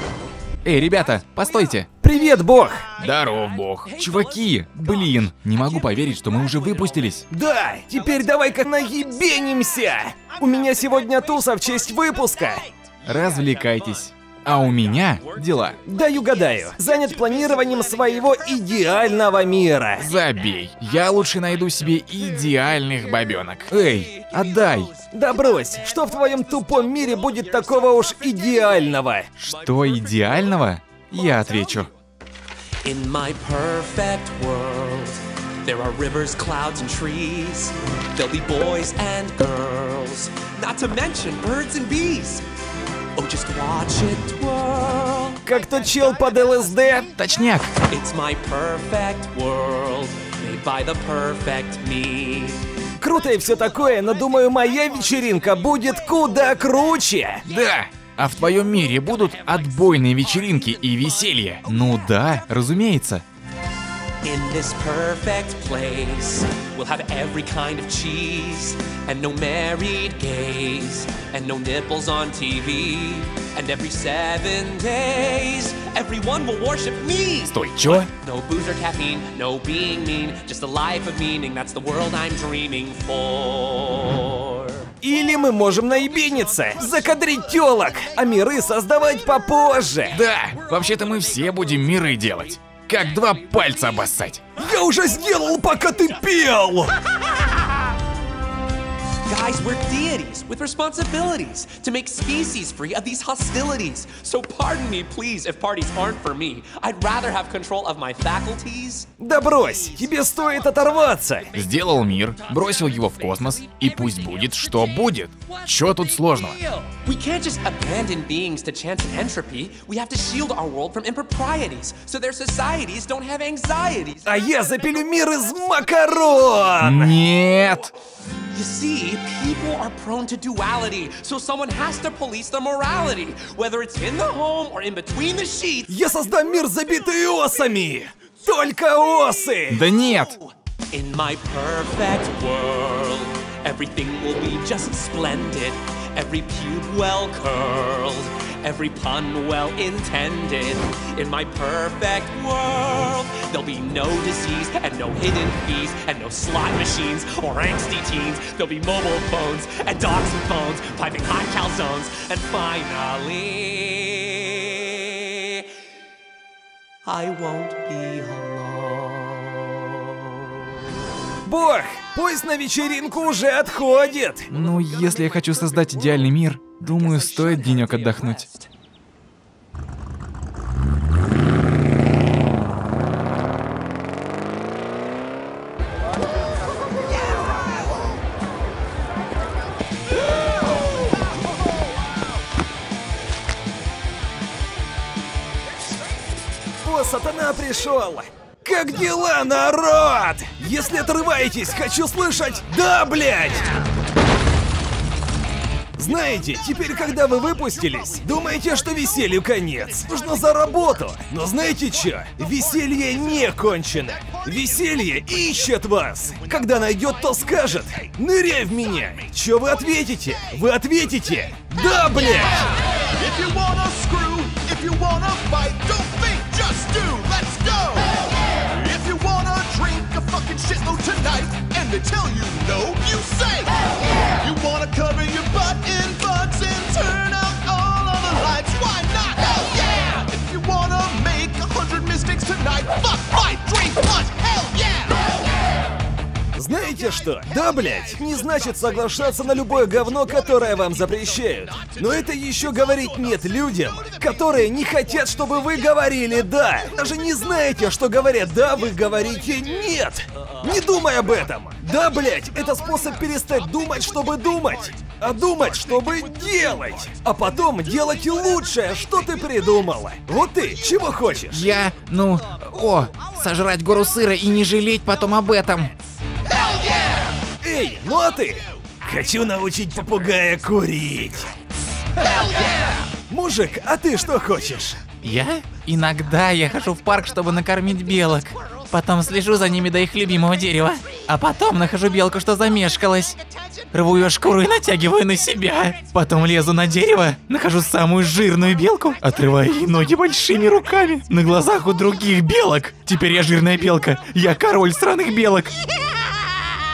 Эй, ребята, постойте. Привет, бог! Здоров, бог. Чуваки, блин, не могу поверить, что мы уже выпустились. Да, теперь давай-ка наебенимся! У меня сегодня туса в честь выпуска. Развлекайтесь. А у меня дела. Дай угадаю, занят планированием своего идеального мира. Забей. Я лучше найду себе идеальных бабенок. Эй, отдай. Да брось, что в твоем тупом мире будет такого уж идеального? Что идеального? Я отвечу. In my perfect world, there are rivers, clouds, and trees. There'll be boys and girls, not to mention birds and bees. Как тот чел под ЛСД? Точняк. It's my perfect world, made by the perfect me. Круто и все такое, но думаю, моя вечеринка будет куда круче. Да. А в твоем мире будут отбойные вечеринки и веселье? Ну да, разумеется. In this perfect place, we'll have every kind of cheese, and no married gays, and no nipples on TV, and every seven days, everyone will worship me. Sтой, чё? No booze or caffeine, no being mean, just a life of meaning, that's the world I'm dreaming for. Или мы можем наебениться, закадрить тёлок, а миры создавать попозже. Да, вообще-то мы все будем миры делать. Как два пальца обоссать. Я уже сделал, пока ты пел! Guys, we're deities with responsibilities to make species free of these hostilities. So pardon me, please, if parties aren't for me. I'd rather have control of my faculties. Да брось, тебе стоит оторваться. Сделал мир, бросил его в космос, и пусть будет, что будет. Чё тут сложного? We can't just abandon beings to chance and entropy. We have to shield our world from improprieties, so their societies don't have anxieties. А я запилю мир из макарон! Нет! You see, people are prone to duality, so someone has to police their morality, whether it's in the home or in between the sheets. Я создам мир, забитый осами! Только осы! Да нет! In my perfect world, everything will be just splendid. Every pube well curled, every pun well intended. In my perfect world, no disease and no hidden fees and no slot machines or angsty teens. There'll be mobile phones and dogs and phones, piping hot calzones, and finally, I won't be alone. Бог, поезд на вечеринку уже отходит! Ну, если я хочу создать идеальный мир, думаю, стоит денек отдохнуть. Сатана пришел! Как дела, народ? Если отрываетесь, хочу слышать «Да, блядь!» Знаете, теперь, когда вы выпустились, думаете, что веселью конец. Нужно за работу. Но знаете что? Веселье не кончено. Веселье ищет вас. Когда найдет, то скажет «Ныряй в меня». Что вы ответите? Вы ответите «Да, блядь!» Tonight, and they tell you no, you say. yeah! You wanna cover your Знаете что? Да, блять, не значит соглашаться на любое говно, которое вам запрещают. Но это еще говорить нет людям, которые не хотят, чтобы вы говорили «да». Даже не знаете, что говорят «да», вы говорите «нет». Не думай об этом. Да, блять, это способ перестать думать, чтобы думать. А думать, чтобы делать. А потом делать лучшее, что ты придумала. Вот ты, чего хочешь? Я, ну, о, сожрать гору сыра и не жалеть потом об этом. Эй, ну а ты? Хочу научить попугая курить. Мужик, а ты что хочешь? Я? Иногда я хожу в парк, чтобы накормить белок. Потом слежу за ними до их любимого дерева. А потом нахожу белку, что замешкалась. Рву ее шкуру и натягиваю на себя. Потом лезу на дерево, нахожу самую жирную белку, отрываю ей ноги большими руками. На глазах у других белок. Теперь я жирная белка. Я король странных белок.